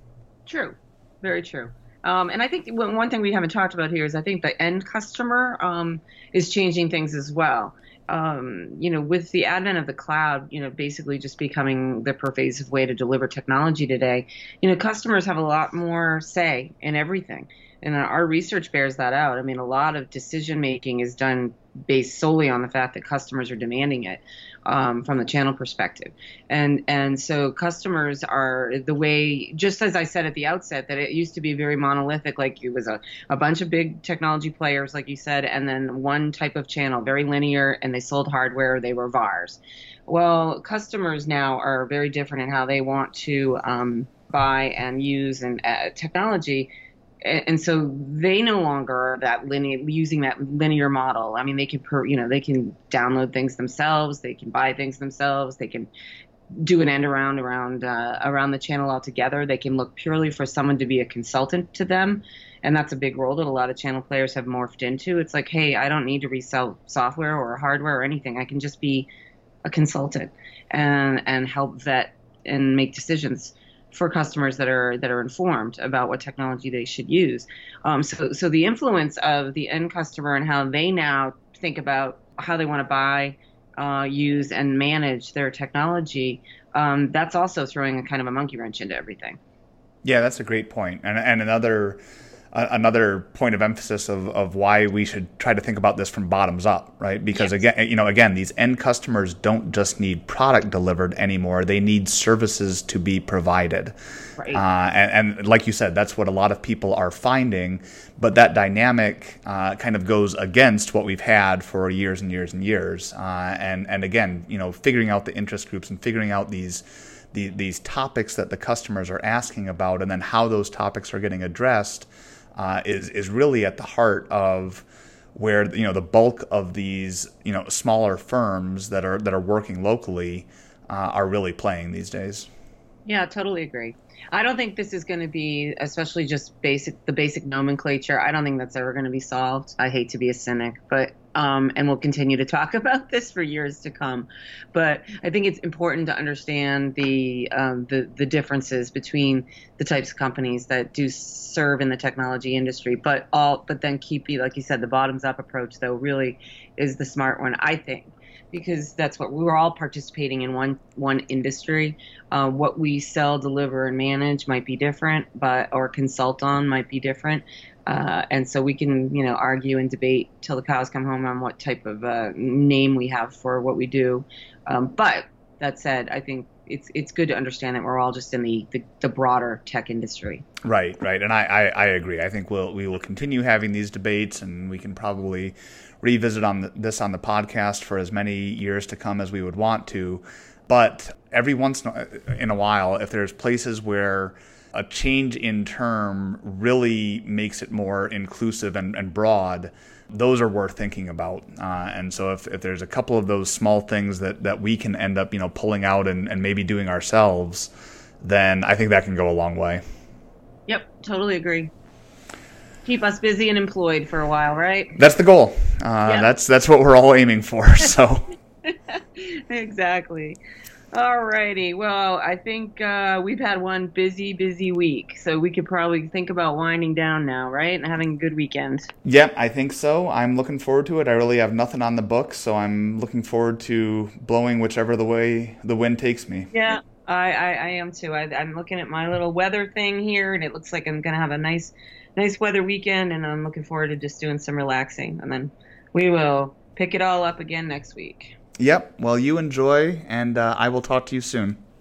True, very true. Um, and I think one thing we haven't talked about here is I think the end customer um, is changing things as well. Um, you know, with the advent of the cloud, you know, basically just becoming the pervasive way to deliver technology today, you know, customers have a lot more say in everything and our research bears that out. I mean, a lot of decision making is done based solely on the fact that customers are demanding it um, from the channel perspective, and and so customers are the way. Just as I said at the outset, that it used to be very monolithic, like it was a, a bunch of big technology players, like you said, and then one type of channel, very linear, and they sold hardware. They were VARs. Well, customers now are very different in how they want to. Um, buy and use and uh, technology and so they no longer are that linear using that linear model. I mean, they can per, you know they can download things themselves, they can buy things themselves, they can do an end around around uh, around the channel altogether. They can look purely for someone to be a consultant to them, and that's a big role that a lot of channel players have morphed into. It's like, hey, I don't need to resell software or hardware or anything. I can just be a consultant and and help vet and make decisions for customers that are that are informed about what technology they should use. Um, so so the influence of the end customer and how they now think about how they want to buy, uh, use, and manage their technology. Um, that's also throwing a kind of a monkey wrench into everything. Yeah, that's a great. And and another another point of emphasis of, of why we should try to think about this from bottoms up, right? Because yes. again, you know, again, these end customers don't just need product delivered anymore; they need services to be provided. Right. Uh, and, and, like you said, that's what a lot of people are finding. But that dynamic uh, kind of goes against what we've had for years and years and years. Uh, and and again, you know, figuring out the interest groups and figuring out these. The, these topics that the customers are asking about, and then how those topics are getting addressed, uh, is is really at the heart of where you know the bulk of these you know smaller firms that are that are working locally uh, are really playing these days. Yeah, totally agree. I don't think this is going to be, especially just basic the basic nomenclature. I don't think that's ever going to be solved. I hate to be a cynic, but um, and we'll continue to talk about this for years to come. But I think it's important to understand the um, the, the differences between the types of companies that do serve in the technology industry, but all but then keep like you said, the bottoms up approach though really is the smart one, I think. Because that's what we were all participating in one one industry. Uh, what we sell, deliver, and manage might be different, but or consult on might be different. Uh, and so we can, you know, argue and debate till the cows come home on what type of uh, name we have for what we do. Um, but that said, I think it's it's good to understand that we're all just in the, the, the broader tech industry. Right, right, and I, I, I, agree. I think we'll we will continue having these debates, and we can probably revisit on the, this on the podcast for as many years to come as we would want to. But every once in a while, if there's places where a change in term really makes it more inclusive and, and broad, those are worth thinking about. Uh, and so if, if there's a couple of those small things that, that we can end up, you know, pulling out and, and maybe doing ourselves, then I think that can go a long way. Yep, totally agree. Keep us busy and employed for a while, right? That's the goal. Uh. That's that's what we're all aiming for. So exactly. Alrighty. Well, I think uh, we've had one busy, busy week, so we could probably think about winding down now, right? And having a good weekend. Yep, I think so. I'm looking forward to it. I really have nothing on the book, so I'm looking forward to blowing whichever the way the wind takes me. Yeah, I, I, I am too. I, I'm looking at my little weather thing here, and it looks like I'm gonna have a nice, nice weather weekend, and I'm looking forward to just doing some relaxing, and then we will pick it all up again next week. Yep. Well, you enjoy, and uh, I will talk to you soon.